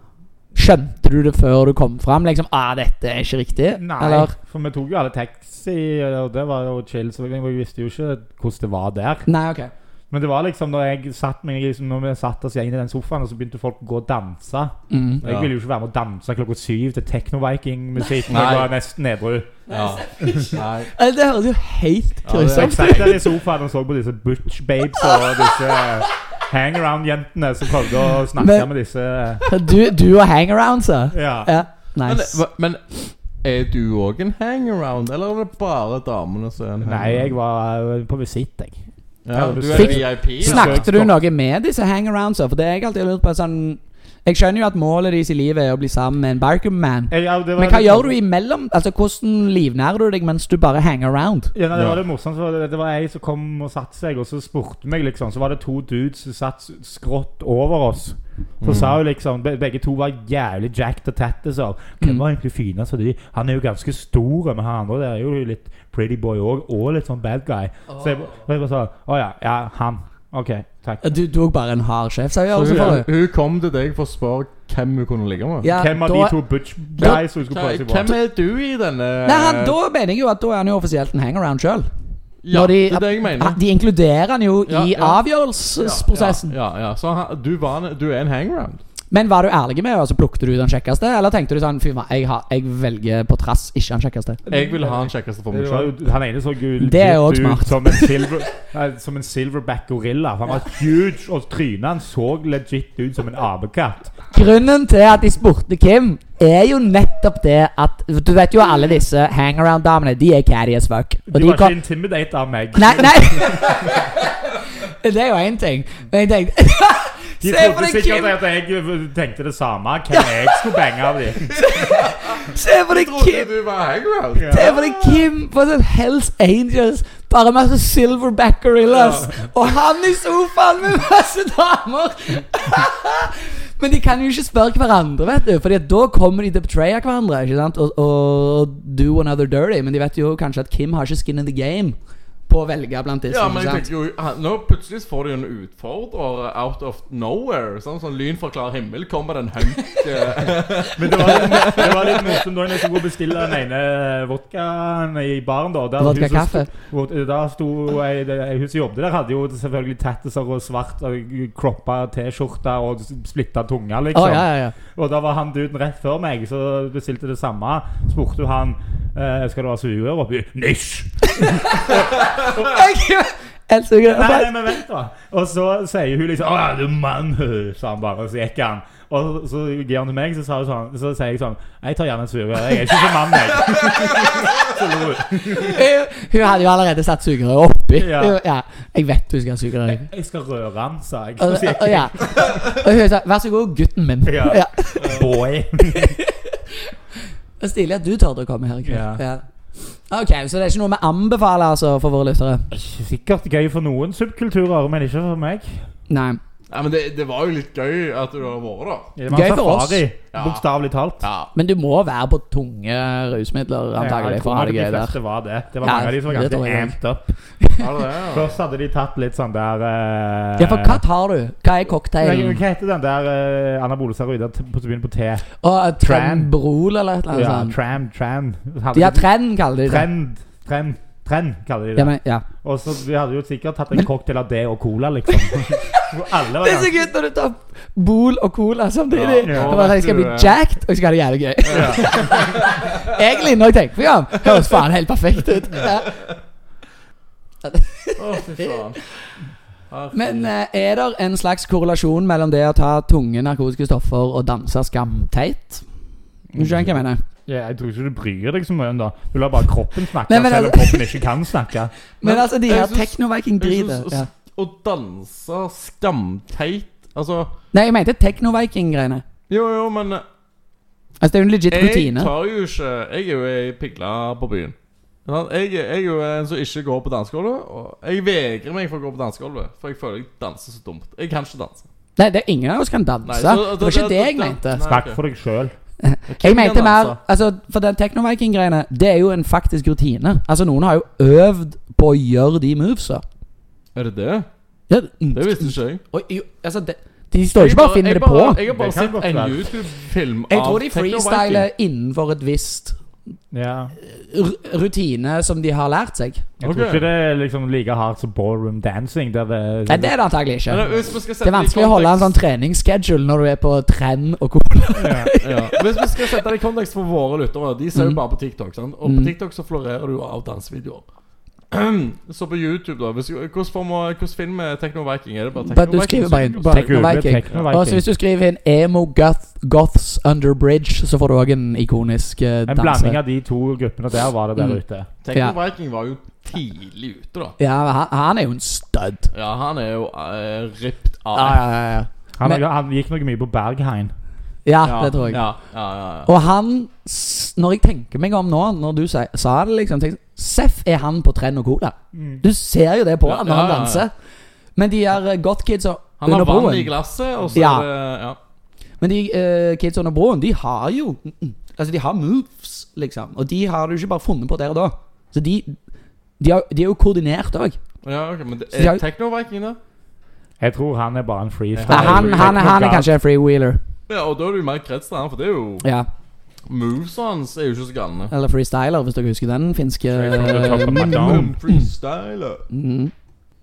Skjønte du det før du kom fram? Liksom, ah, dette er ikke riktig? Nei, Eller? for vi tok jo alle taxi, og det var jo chill, så jeg visste jo ikke hvordan det var der. Nei, ok. Men det var liksom når jeg satt meg liksom, Når vi satt oss igjen i den sofaen, og så begynte folk å gå og danse. Mm. Jeg Ja. ville jo ikke være med å danse klokka syv til Techno-Viking-musikk. når Nei. Jeg var nesten edru. ja. Nei. Eh, Det høres jo helt Ja, det er Så jeg grusomt satt ut. der i sofaen og så på disse Butch Babes og disse eh, hangaround-jentene som prøvde å snakke Men- Eh. med disse eh, Du, du og hangarounds, ja. Ja. ja. Men, Nice. hva- men er du òg en hangaround, eller er det bare damene som er en Nei, jeg var eh, på visitt, jeg. ja, Du er Fikk- VIP. da. Snakket du noe med disse hangaroundsa? For det er jeg alltid har lurt på. Sånn, jeg skjønner jo at målet deres i livet er å bli sammen med en Barkerman. jeg ja, det var liksom- Men hva litt- sånn- gjør du imellom? Altså, Hvordan livnærer du deg mens du bare hanger around? Ja, nei, det Ja. var det morsomt, for det, det var ei som kom og satte seg, og så spurte meg, liksom. Så var det to dudes som satt s- skrått over oss. Så Mm. sa hun liksom be- Begge to var jævlig jacked og tattis av. Hvem Mm. var egentlig finest av de? Han er jo ganske stor, men han andre der er jo litt pretty boy òg, og litt sånn bad guy. Så jeg, ba- og jeg bare sa Å ja, ja, han. OK, takk. Du tok bare en hard sjefsavgjørelse altså, Hun, for det. hun kom til deg for å spørre hvem hun kunne ligge med. Ja, Hvem av da- de to butch guys som hun skulle Hva- prøve seg Hvem på? er du i denne Nei, han, Da mener jeg jo at da er han jo offisielt en hangaround sjøl. Ja, når de- det er det jeg mener. De inkluderer han jo Ja, i ja. avgjørelsesprosessen. Ja, ja, ja. Så han, du, var en, du er en hangaround? Men var du ærlig med henne, og så plukket du den kjekkeste? Eller tenkte du sånn Fy faen, jeg, har- jeg velger på trass ikke han kjekkeste. Jeg vil ha den kjekkeste for meg Det var sjøl. jo, han ene så gul Det er jo gutt også smart. ut som en, silver, nei, som en silverback gorilla. For han var huge, og trynet hans så legit ut som en apekatt. Grunnen til at de spurte Kim, er jo nettopp det at Du vet jo alle disse hangaround-damene. De er catty as fuck. Og De de var kom, ikke intimidated av meg. nei, nei. det er jo én ting. Men jeg tenkte De Se på trodde deg, Kim! sikkert at jeg eh, tenkte det samme. Hvem jeg skulle bange av de. Se på deg, Kim! du var hangaround. Ja. Det er fordi Kim på sånn Hells Angels bare masse silverback gorillas. Og han i sofaen med masse damer! Men de kan jo ikke spørre hverandre, vet du. Fordi at da kommer de til å betraye hverandre. Ikke sant? Og, og do another dirty. Men de vet jo kanskje at Kim har ikke skin in the game på å velge blant disse. Ja, men ikke jeg sant? tenker jo han- Nå plutselig får du jo en utfordrer out of nowhere. Sånn som lyn fra klar himmel kommer den hunk eh, Men det var litt, det var litt morsomt da jeg skulle gå og bestille den ene vodkaen i baren. da der Vodka hun som kaffe. sto- hvor- Da sto ei- det- Hun som jobbet der, hadde jo selvfølgelig tattiser og svart og kroppa T-skjorte og splitta tunge, Å, liksom. sånn. ja, ja, ja. Og da var han duden rett før meg, så bestilte det samme. Spurte jo han eh, Skal det være sugerør oppi. Nisj! Jeg elsker det. Nei, nei, men vent da Og så sier hun liksom Åh, du mann, hø», sa han bare Og så gikk han Og så gir han til meg Så, sa hun sånn, så sier jeg sånn Jeg tar gjerne en sur Jeg er ikke så mann, jeg Så lo hun Hun hun hadde jo allerede satt sugerøret oppi. Ja. Hun- Ja. Jeg vet du skal ha sugerør. Jeg skal røre han, sa jeg Og, Så sier og, ja. og hun sa 'vær så god, gutten min'. Ja. Ja. jeg Boy Det er Stilig at du tørde å komme her i kveld. Ja. Ja. Ok, Så det er ikke noe vi anbefaler altså, for våre lyttere? Ikke Sikkert gøy for noen subkulturer Men ikke for meg Nei. Ja, men det, det var jo litt gøy at du har vært der. Det var en Gøy for oss. safari, Ja. Bokstavlig talt Ja. Men du må være på tunge rusmidler antagelig jeg for å tror ha nok det de gøy der. fleste var det Det var Ja, mange av de som var det tror ganske jeg. amped up Var det det? Ja. Først hadde de tatt litt sånn der eh, Ja, for hva tar du? Hva er Nei, cocktailen? Hva heter den der uh, anabole steroider t- På begynner på T Og Tran. Trembrol eller et eller annet Ja, sånt? tram, tram. Hadde Ja, Tren kaller sånn- de det. trend, trend, trend kaller de det. Ja, men, ja. og så vi hadde jo sikkert tatt en cocktail av det og cola, liksom. Hvor alle var Det er så gøy når du tar Bol og Cola samtidig. Ja, ja. Jeg bare, jeg skal bli jacked, og jeg skal ha det jævlig gøy. Egentlig, når jeg tenker på det, høres faen helt perfekt ut. Ja. Å, fy faen. Herregud. Men eh, er det en slags korrelasjon mellom det å ta tunge narkotiske stoffer og danse skamteit? Du skjønner hva jeg mener? Ja, jeg tror ikke du bryr deg så mye om det. Du lar bare kroppen snakke, Nei, men selv om altså- kroppen ikke kan snakke. Men altså, de her jeg synes- jeg Techno-Viking-driter synes ja. Å danse skamteit Altså Nei, jeg mente Techno-Viking-greiene. Jo, jo, men Altså, det er jo en legit jeg rutine. tar jo ikke Jeg er jo ei pigle på byen. Sant? Jeg, jeg er jo en som ikke går på dansegulvet. Og jeg vegrer meg for å gå på dansegulvet, for jeg føler jeg danser så dumt. Jeg kan ikke danse. Nei, det er ingen av oss kan danse. Nei, så- det var ikke det jeg da- mente. Nei, Snakk ok. for deg sjøl. Jeg Hvem mente kan mer danse? altså, For den Techno-Viking-greiene, det er jo en faktisk rutine. Altså, noen har jo øvd på å gjøre de movesa. Er det det? Ja, Det visste ikke jeg. og, jo, altså, de, de står jo ikke bare og finner jeg det på. Jeg har bare Det kan sett godt en være. YouTube-film Jeg tror de Techno Viking. freestyler innenfor et visst Ja. r- rutine som de har lært seg. Jeg Ok. tror ikke det er liksom like hardt som ballroom dancing. Der det, Nei, det er det antagelig ikke. Men hvis vi skal sette sånn- Det er vanskelig å holde en sånn kontekst- treningsschedule når du er på tren og cola. ja. Hvis vi skal sette det i kontekst for våre lyttere De ser jo Mm. bare på TikTok, sant? Og Mm. på TikTok så florerer du av dansevideoer. så på YouTube, da hvis, hvordan, får man, hvordan finner vi Techno Viking? Er det bare Bare- Techno du skriver bare inn- bare- Google Viking. Og så Techno-Viking. Hvis du skriver inn emo goth, goths under bridge, så får du òg en ikonisk eh, En blanding danse. av de to gruppene der var det der Mm. ute. Techno ja. Viking var jo tidlig ute, da. Ja, han, han er jo en stud. Ja, han er jo eh, ripped av. Ah, Ja, ja, ja, ja. Han, Men- han gikk noe mye på Berghain. ja, Ah, det tror jeg. Ja, ja, ja, ja. Og han s- Når jeg tenker meg om nå, når du sa, sa det, liksom tenker, jeg, Seff er han på Trenn og Cola. Du ser jo det på Ja, han når han ja, ja. danser. Men de her eh, goth-kidsa Han under har vann i broen glasset, og så Ja. er det ja. Men de uh, kidsa under broen, de har jo Altså, de har moves, liksom. Og de har du ikke bare funnet på der og da. Så de De, har, de er jo koordinert òg. Ja, ok, men det, Så de har- er Techno Viking der? Jeg tror han er bare en freestyle. Ja, Han, han, han, er Techno-god. kanskje en freewheeler. Ja, og da er du mer krets til han, for det er jo Ja. Moves hans er jo ikke så galne. Eller freestyler, hvis dere husker den finske Mm. Freestyler, top of my dome. Freestyler. Mhm. Nei,